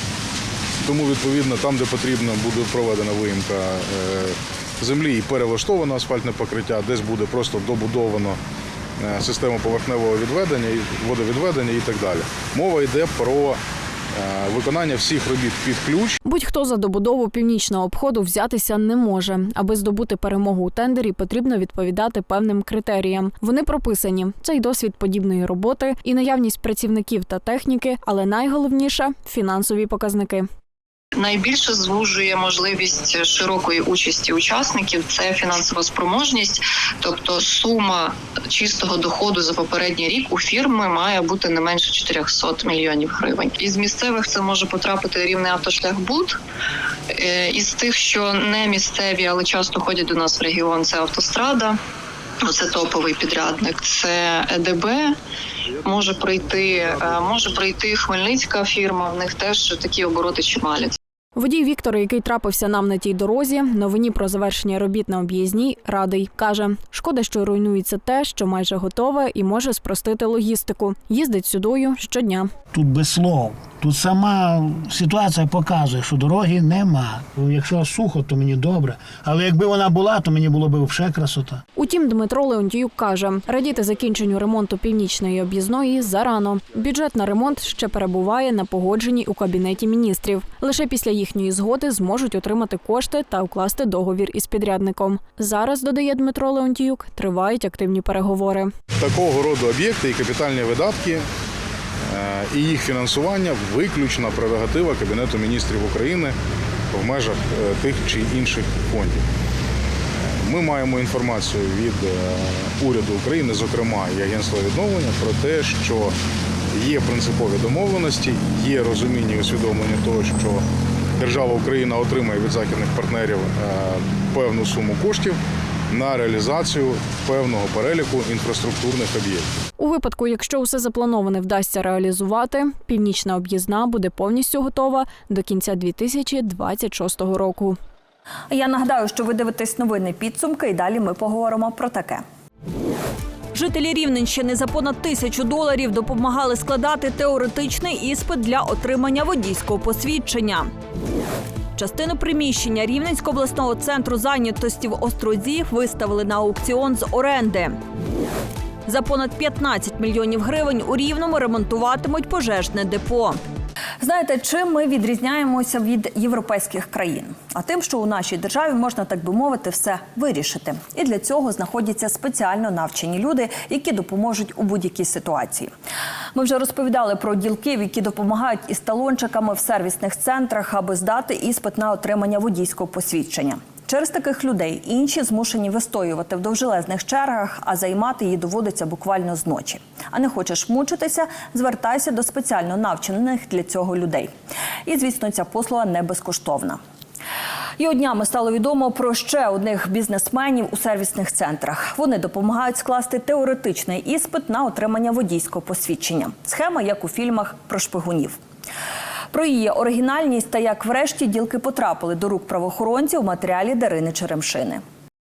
Тому, відповідно, там, де потрібно, буде проведена виїмка е, землі і перелаштовано асфальтне покриття, десь буде просто добудовано е, систему поверхневого відведення, водовідведення і так далі. Мова йде про е, виконання всіх робіт під ключ. Будь-хто за добудову північного обходу взятися не може. Аби здобути перемогу у тендері, потрібно відповідати певним критеріям. Вони прописані: це й досвід подібної роботи, і наявність працівників та техніки, але найголовніше фінансові показники. Найбільше звужує можливість широкої участі учасників це фінансова спроможність, тобто сума чистого доходу за попередній рік у фірми має бути не менше 400 мільйонів гривень. Із місцевих це може потрапити рівний автошлях БУД. Е, Із тих, що не місцеві, але часто ходять до нас в регіон, це автострада. Це топовий підрядник, це ЕДБ. Може прийти, е, може прийти Хмельницька фірма. В них теж такі обороти чималі. Водій Віктор, який трапився нам на тій дорозі, новині про завершення робіт на об'їзній радий. каже: шкода, що руйнується те, що майже готове, і може спростити логістику. Їздить сюдою щодня. Тут без слов. Тут сама ситуація показує, що дороги нема. Ну, Якщо сухо, то мені добре. Але якби вона була, то мені було б ще красота. Утім, Дмитро Леонтіюк каже, радіти закінченню ремонту північної об'їзної зарано. Бюджет на ремонт ще перебуває на погодженні у кабінеті міністрів. Лише після їхньої згоди зможуть отримати кошти та укласти договір із підрядником. Зараз додає Дмитро Леонтіюк, тривають активні переговори. Такого роду об'єкти і капітальні видатки і їх фінансування виключна прерогатива Кабінету міністрів України в межах е, тих чи інших фондів. Ми маємо інформацію від е, уряду України, зокрема і Агентства відновлення, про те, що є принципові домовленості, є розуміння і усвідомлення того, що держава Україна отримає від західних партнерів е, певну суму коштів на реалізацію певного переліку інфраструктурних об'єктів. У випадку, якщо усе заплановане вдасться реалізувати, північна об'їзна буде повністю готова до кінця 2026 року. Я нагадаю, що ви дивитесь новини підсумки, і далі ми поговоримо про таке. Жителі Рівненщини за понад тисячу доларів допомагали складати теоретичний іспит для отримання водійського посвідчення. Частину приміщення Рівненського обласного центру зайнятості в Острозі виставили на аукціон з оренди. За понад 15 мільйонів гривень у Рівному ремонтуватимуть пожежне депо. Знаєте, чим ми відрізняємося від європейських країн? А тим, що у нашій державі можна так би мовити все вирішити. І для цього знаходяться спеціально навчені люди, які допоможуть у будь-якій ситуації. Ми вже розповідали про ділків, які допомагають із талончиками в сервісних центрах, аби здати іспит на отримання водійського посвідчення. Через таких людей інші змушені вистоювати в довжелезних чергах, а займати її доводиться буквально зночі. А не хочеш мучитися, звертайся до спеціально навчених для цього людей. І звісно, ця послуга не безкоштовна. І от днями стало відомо про ще одних бізнесменів у сервісних центрах. Вони допомагають скласти теоретичний іспит на отримання водійського посвідчення. Схема, як у фільмах про шпигунів. Про її оригінальність та як врешті ділки потрапили до рук правоохоронців у матеріалі Дарини Черемшини.